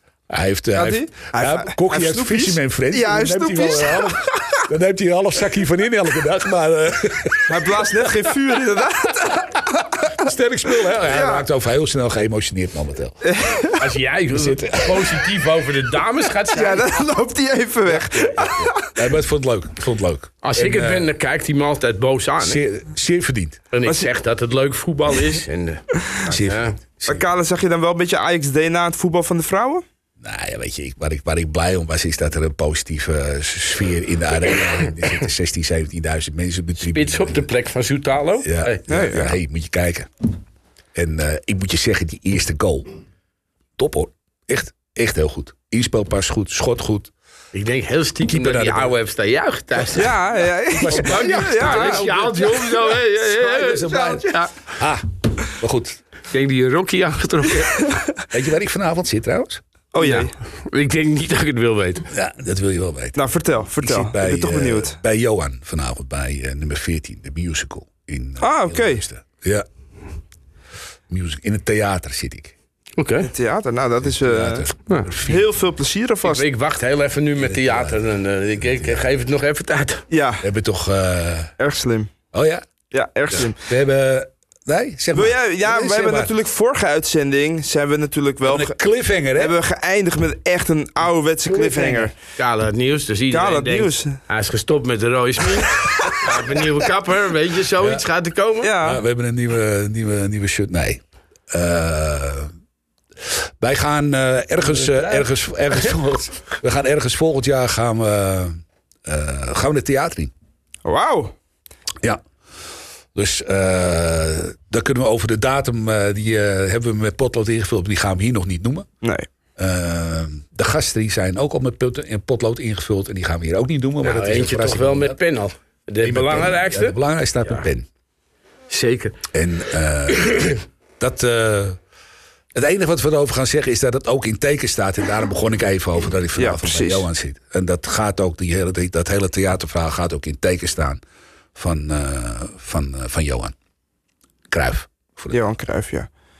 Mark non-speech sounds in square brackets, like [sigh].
Hij heeft, eh, hij heeft, ja, Kokkie heeft. Fisherman Friends. Ja, hij Dan heeft neemt hij een half- Dan neemt hij een half zakje van in elke dag. Maar eh, Hij blaast net geen vuur inderdaad. Sterk spul, hè? Hij raakt over heel snel geëmotioneerd momenteel. [laughs] Als jij positief over de dames gaat zijn. Ja, dan loopt hij even weg. Nee, maar ik vond het leuk. Ik vond het leuk. Als En, ik het eh, ben, dan kijkt hij me altijd boos aan. hè. Zeer, zeer verdiend. En ik Was- zeg dat het leuk voetbal is. En, eh, Zeer verdiend. Maar Kale, zag je dan wel een beetje Ajax-DNA aan het voetbal van de vrouwen? Nou ja, weet je, ik, waar, ik, waar ik blij om was, is dat er een positieve sfeer in de arena. Er zitten 16, 17.000 mensen op de tribune. Spits op de plek van Zoetalo. Ja, Hey. ja, Nee, ja, ja. hey, moet je kijken. En eh, ik moet je zeggen, die eerste goal. Top hoor. Echt, echt heel goed. Inspelpas goed, schot goed. Ik denk heel stiekem dat die oude heeft staan juichen thuis. Ja, ja. ja. [laughs] Was Ja, ja, ja, sjaaltje om zo. Ja. Ah, maar goed. Ik denk die Rocky aangetrokken. [laughs] Weet je waar ik vanavond zit trouwens? Oh jee. Ik denk niet dat ik het wil weten. Ja, dat wil je wel weten. Nou, vertel, Ik vertel. Ik bij, ben toch eh, benieuwd. bij Johan vanavond, bij eh, nummer 14, de musical. In, eh, Ah, in oké. Ja. Music. In het theater zit ik. Oké. Theater, nou dat is eh, Theater. Ja. heel veel plezier Ik, alvast. ik wacht heel even nu met theater. En, eh, ik, ik geef het nog even tijd. Ja, We hebben toch... eh, erg slim. oh ja? Ja, erg slim. We hebben... Nee, zeg maar. Wil jij, ja, Nee, we zeg hebben maar. natuurlijk vorige uitzending, ze hebben natuurlijk wel Een ge- cliffhanger, hè? hebben we geëindigd met echt een ouderwetse cliffhanger. Kale het nieuws. Dus iedereen Kale het denkt, nieuws. Hij is gestopt met de rode smink. [laughs] hij heeft een nieuwe kapper. Weet je, zoiets gaat er komen. Ja, Ja, we hebben een nieuwe, nieuwe, nieuwe shirt. Nee. Eh, wij gaan eh, ergens, eh, ergens, ergens [laughs] volgend, we gaan ergens volgend jaar gaan we, eh, gaan we het theater in. wauw. Ja. Dus eh dan kunnen we over de datum, eh, die eh, hebben we met potlood ingevuld, die gaan we hier nog niet noemen. Nee. De gasten die zijn ook al met potlood ingevuld en die gaan we hier ook niet noemen. Nou, maar dat is een eentje toch verrassing. wel met pen al. De belangrijkste. Ja, de belangrijkste staat met pen. Zeker. En eh, [clears throat] dat, eh, het enige wat we erover gaan zeggen is dat het ook in teken staat. En daarom begon ik even over dat ik vanavond bij precies. Johan zit. En dat gaat ook, die hele, dat hele theaterverhaal gaat ook in teken staan van, eh, van, eh, van Johan. Cruijff. Voor de- Johan Cruijff, ja.